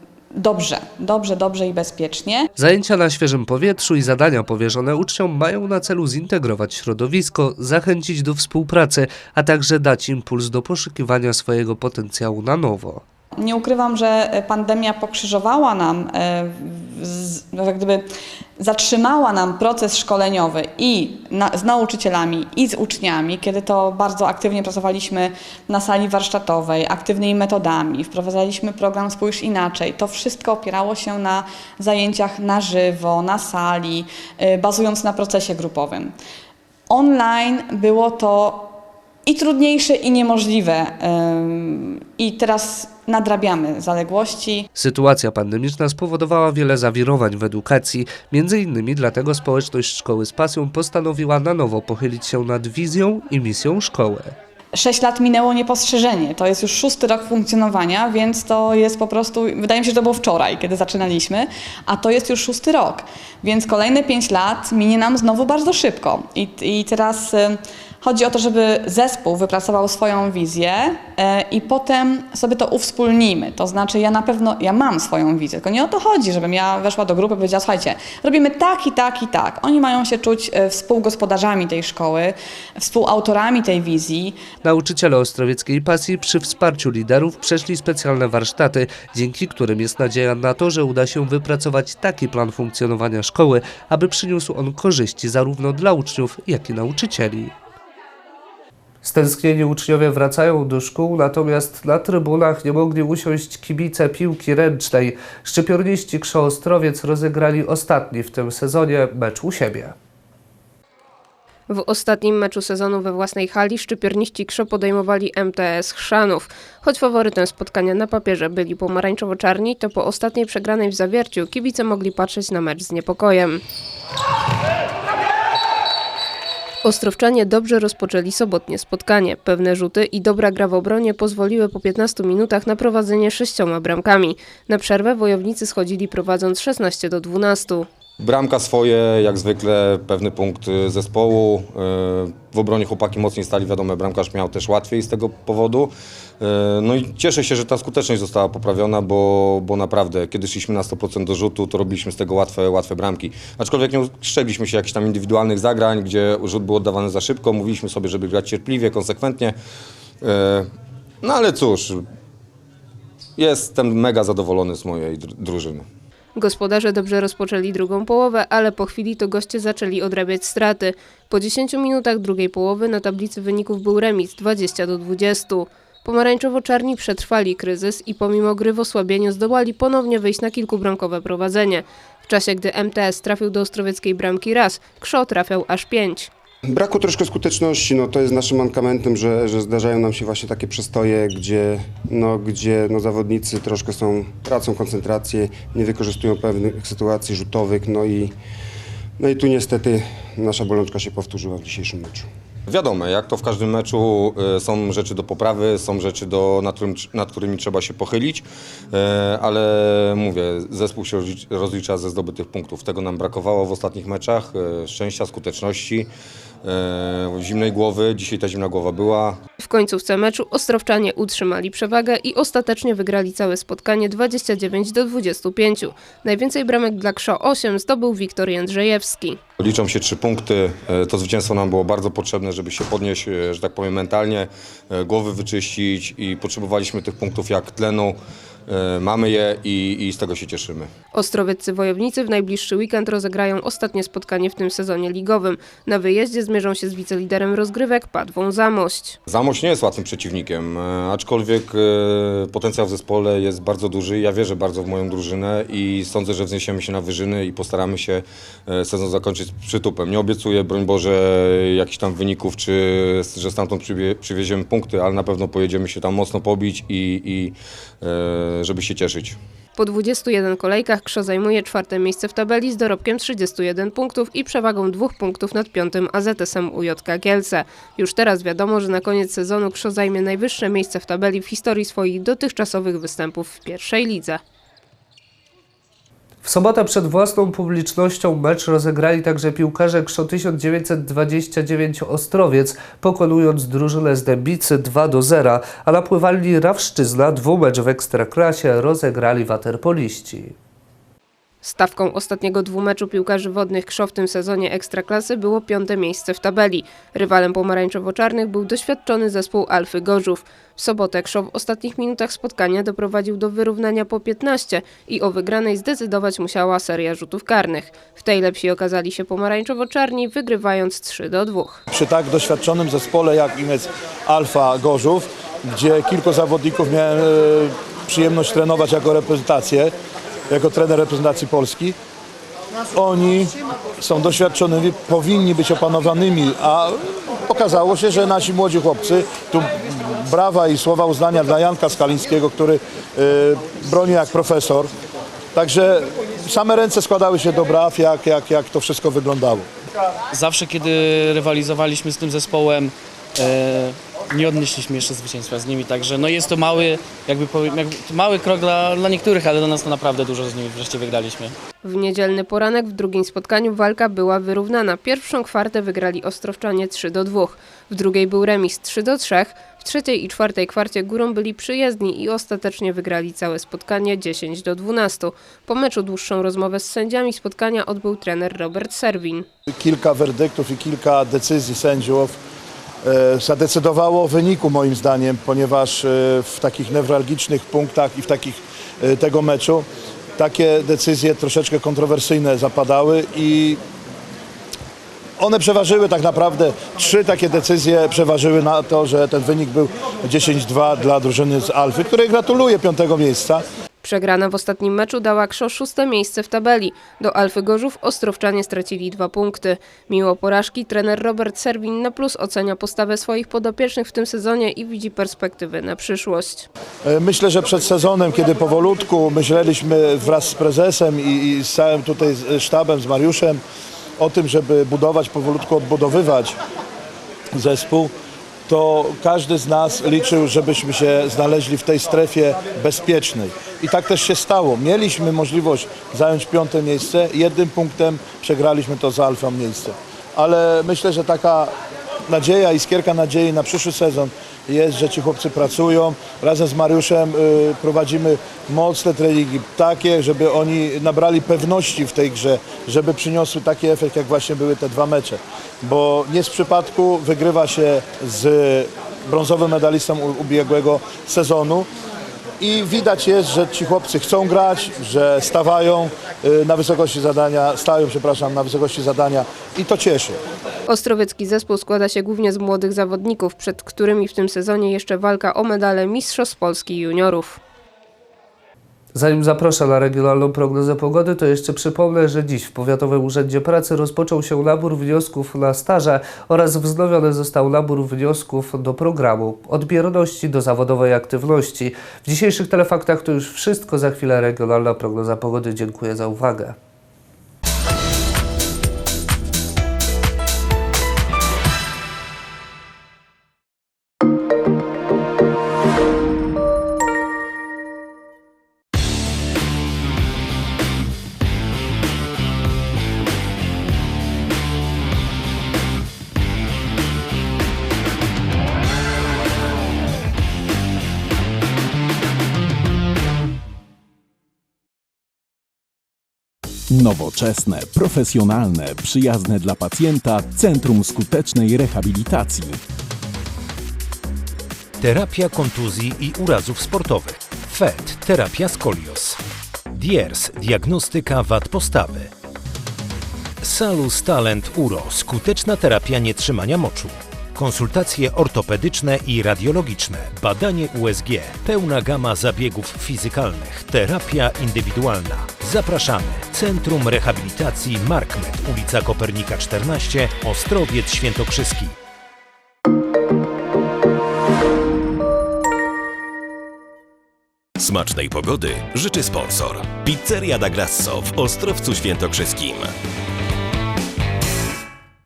dobrze, dobrze, dobrze i bezpiecznie. Zajęcia na świeżym powietrzu i zadania powierzone uczniom mają na celu zintegrować środowisko, zachęcić do współpracy, a także dać impuls do poszukiwania swojego potencjału na nowo. Nie ukrywam, że pandemia pokrzyżowała nam, e, z, no jak gdyby zatrzymała nam proces szkoleniowy i na, z nauczycielami, i z uczniami, kiedy to bardzo aktywnie pracowaliśmy na sali warsztatowej, aktywnymi metodami, wprowadzaliśmy program Spójrz Inaczej. To wszystko opierało się na zajęciach na żywo, na sali, e, bazując na procesie grupowym. Online było to i trudniejsze, i niemożliwe. I teraz nadrabiamy zaległości. Sytuacja pandemiczna spowodowała wiele zawirowań w edukacji, między innymi dlatego społeczność Szkoły z Pasją postanowiła na nowo pochylić się nad wizją i misją szkoły. Sześć lat minęło niepostrzeżenie. To jest już szósty rok funkcjonowania, więc to jest po prostu, wydaje mi się, że to było wczoraj, kiedy zaczynaliśmy, a to jest już szósty rok. Więc kolejne pięć lat minie nam znowu bardzo szybko. I, i teraz chodzi o to, żeby zespół wypracował swoją wizję y, i potem sobie to uwspólnimy. To znaczy ja na pewno, ja mam swoją wizję, tylko nie o to chodzi, żebym ja weszła do grupy i powiedziała, słuchajcie, robimy tak i tak i tak. Oni mają się czuć y, współgospodarzami tej szkoły, współautorami tej wizji. Nauczyciele Ostrowieckiej Pasji przy wsparciu liderów przeszli specjalne warsztaty, dzięki którym jest nadzieja na to, że uda się wypracować taki plan funkcjonowania szkoły, aby przyniósł on korzyści zarówno dla uczniów, jak i nauczycieli. Stęsknieni uczniowie wracają do szkół, natomiast na trybunach nie mogli usiąść kibice piłki ręcznej. Szczypiorniści Krzo Ostrowiec rozegrali ostatni w tym sezonie mecz u siebie. W ostatnim meczu sezonu we własnej hali szczypiorniści Krzo podejmowali MTS Chrzanów. Choć faworytem spotkania na papierze byli pomarańczowo-czarni, to po ostatniej przegranej w zawierciu kibice mogli patrzeć na mecz z niepokojem. Ostrowczanie dobrze rozpoczęli sobotnie spotkanie. Pewne rzuty i dobra gra w obronie pozwoliły po 15 minutach na prowadzenie sześcioma bramkami. Na przerwę wojownicy schodzili prowadząc 16 do 12. Bramka swoje, jak zwykle pewny punkt zespołu. Y, W obronie chłopaki mocniej stali, wiadomo, bramkarz miał też łatwiej z tego powodu. Y, No i cieszę się, że ta skuteczność została poprawiona, bo, bo naprawdę, kiedy szliśmy na 100% do rzutu, to robiliśmy z tego łatwe, łatwe bramki. Aczkolwiek nie uszczegliśmy się jakichś tam indywidualnych zagrań, gdzie rzut był oddawany za szybko. Mówiliśmy sobie, żeby grać cierpliwie, konsekwentnie. Y, No ale cóż, jestem mega zadowolony z mojej dru- drużyny. Gospodarze dobrze rozpoczęli drugą połowę, ale po chwili to goście zaczęli odrabiać straty. Po 10 minutach drugiej połowy na tablicy wyników był remis 20 do 20. Pomarańczowo-czarni przetrwali kryzys i pomimo gry w osłabieniu zdołali ponownie wyjść na kilkubramkowe prowadzenie. W czasie gdy MTS trafił do ostrowieckiej bramki raz, Krzo trafiał aż pięć. Braku troszkę skuteczności, no to jest naszym mankamentem, że, że zdarzają nam się właśnie takie przestoje, gdzie, no, gdzie no, zawodnicy troszkę są, tracą koncentrację, nie wykorzystują pewnych sytuacji rzutowych, no i, no i tu niestety nasza bolączka się powtórzyła w dzisiejszym meczu. Wiadomo, jak to w każdym meczu y, są rzeczy do poprawy, są rzeczy, do, nad, którym, nad którymi trzeba się pochylić, y, ale mówię, zespół się rozlicz- rozlicza ze zdobytych punktów. Tego nam brakowało w ostatnich meczach, y, szczęścia, skuteczności, zimnej głowy. Dzisiaj ta zimna głowa była. W końcówce meczu Ostrowczanie utrzymali przewagę i ostatecznie wygrali całe spotkanie 29 do 25. Najwięcej bramek dla Krzo 8 zdobył Wiktor Jędrzejewski. Liczą się trzy punkty. E, To zwycięstwo nam było bardzo potrzebne, żeby się podnieść, e, że tak powiem, mentalnie, e, głowy wyczyścić i potrzebowaliśmy tych punktów jak tlenu. E, Mamy je i, i z tego się cieszymy. Ostrowieccy Wojownicy w najbliższy weekend rozegrają ostatnie spotkanie w tym sezonie ligowym. Na wyjeździe zmierzą się z wiceliderem rozgrywek Padwą Zamość. Zamość nie jest łatwym przeciwnikiem, e, aczkolwiek e, potencjał w zespole jest bardzo duży. Ja wierzę bardzo w moją drużynę i sądzę, że wzniesiemy się na wyżyny i postaramy się sezon zakończyć z przytupem. Nie obiecuję, broń Boże, jakichś tam wyników, czy że stamtąd przywie, przywieziemy punkty, ale na pewno pojedziemy się tam mocno pobić i, i żeby się cieszyć. Po 21 kolejkach Krzo zajmuje czwarte miejsce w tabeli z dorobkiem 31 punktów i przewagą dwóch punktów nad piątym AZS-em UJK Kielce. Już teraz wiadomo, że na koniec sezonu Krzo zajmie najwyższe miejsce w tabeli w historii swoich dotychczasowych występów w pierwszej lidze. W sobotę przed własną publicznością mecz rozegrali także piłkarze Krzo 1929 Ostrowiec, pokonując drużynę z Dębicy 2 do 0, a na pływalni Rawszczyzna dwumecz w Ekstraklasie rozegrali waterpoliści. Stawką ostatniego dwumeczu piłkarzy wodnych Krzo w tym sezonie Ekstraklasy było piąte miejsce w tabeli. Rywalem pomarańczowo-czarnych był doświadczony zespół Alfy Gorzów. W sobotę Krzo w ostatnich minutach spotkania doprowadził do wyrównania po 15 i o wygranej zdecydować musiała seria rzutów karnych. W tej lepsi okazali się pomarańczowo-czarni, wygrywając 3 do 2. przy tak doświadczonym zespole jak im jest Alfa Gorzów, gdzie kilku zawodników miałem e, przyjemność trenować jako reprezentację, jako trener reprezentacji Polski. Oni są doświadczonymi, powinni być opanowanymi, a okazało się, że nasi młodzi chłopcy, tu brawa i słowa uznania dla Janka Skalińskiego, który e, broni jak profesor. Także same ręce składały się do braw, jak, jak, jak to wszystko wyglądało. Zawsze, kiedy rywalizowaliśmy z tym zespołem, nie odnieśliśmy jeszcze zwycięstwa z nimi, także no jest to mały, jakby powiem, jakby, mały krok dla, dla niektórych, ale dla nas to naprawdę dużo z nimi wreszcie wygraliśmy. W niedzielny poranek w drugim spotkaniu walka była wyrównana. Pierwszą kwartę wygrali Ostrowczanie 3 do 2. W drugiej był remis 3 do 3. W trzeciej i czwartej kwarcie górą byli przyjezdni i ostatecznie wygrali całe spotkanie 10 do 12. Po meczu dłuższą rozmowę z sędziami spotkania odbył trener Robert Serwin. kilka werdyktów i kilka decyzji sędziów e, zadecydowało o wyniku moim zdaniem, ponieważ e, w takich newralgicznych punktach i w takich e, tego meczu takie decyzje troszeczkę kontrowersyjne zapadały i one przeważyły tak naprawdę, trzy takie decyzje przeważyły na to, że ten wynik był 10-2 dla drużyny z Alfy, której gratuluję piątego miejsca. Przegrana w ostatnim meczu dała Krzo szóste miejsce w tabeli. Do Alfy Gorzów Ostrowczanie stracili dwa punkty. Mimo porażki trener Robert Serwin na plus ocenia postawę swoich podopiecznych w tym sezonie i widzi perspektywy na przyszłość. E, Myślę, że przed sezonem, kiedy powolutku myśleliśmy wraz z prezesem i, i z całym tutaj sztabem, z Mariuszem o tym, żeby budować, powolutku odbudowywać zespół, to każdy z nas liczył, żebyśmy się znaleźli w tej strefie bezpiecznej. I tak też się stało. Mieliśmy możliwość zająć piąte miejsce, jednym punktem przegraliśmy to za Alfą miejsce. Ale myślę, że taka nadzieja, iskierka nadziei na przyszły sezon jest, że ci chłopcy pracują. Razem z Mariuszem y, prowadzimy mocne treningi, takie, żeby oni nabrali pewności w tej grze, żeby przyniosły taki efekt, jak właśnie były te dwa mecze. Bo nie z przypadku wygrywa się z brązowym medalistą ubiegłego sezonu. I widać jest, że ci chłopcy chcą grać, że stawają y, na wysokości zadania, stają, przepraszam, na wysokości zadania i to cieszy. Ostrowiecki zespół składa się głównie z młodych zawodników, przed którymi w tym sezonie jeszcze walka o medale Mistrzostw Polski Juniorów. Zanim zaproszę na regionalną prognozę pogody, to jeszcze przypomnę, że dziś w Powiatowym Urzędzie Pracy rozpoczął się nabór wniosków na staże oraz wznowiony został nabór wniosków do programu odbierności do zawodowej aktywności. W dzisiejszych telefaktach to już wszystko. Za chwilę regionalna prognoza pogody. Dziękuję za uwagę. Nowoczesne, profesjonalne, przyjazne dla pacjenta Centrum Skutecznej Rehabilitacji. Terapia kontuzji i urazów sportowych. FET. Terapia skolios. DIERS. Diagnostyka wad postawy. Salus Talent Uro. Skuteczna terapia nietrzymania moczu. Konsultacje ortopedyczne i radiologiczne. Badanie USG. Pełna gama zabiegów fizykalnych. Terapia indywidualna. Zapraszamy. Centrum Rehabilitacji Markmet. Ulica Kopernika 14. Ostrowiec Świętokrzyski. Smacznej pogody życzy sponsor. Pizzeria da Grasso w Ostrowcu Świętokrzyskim.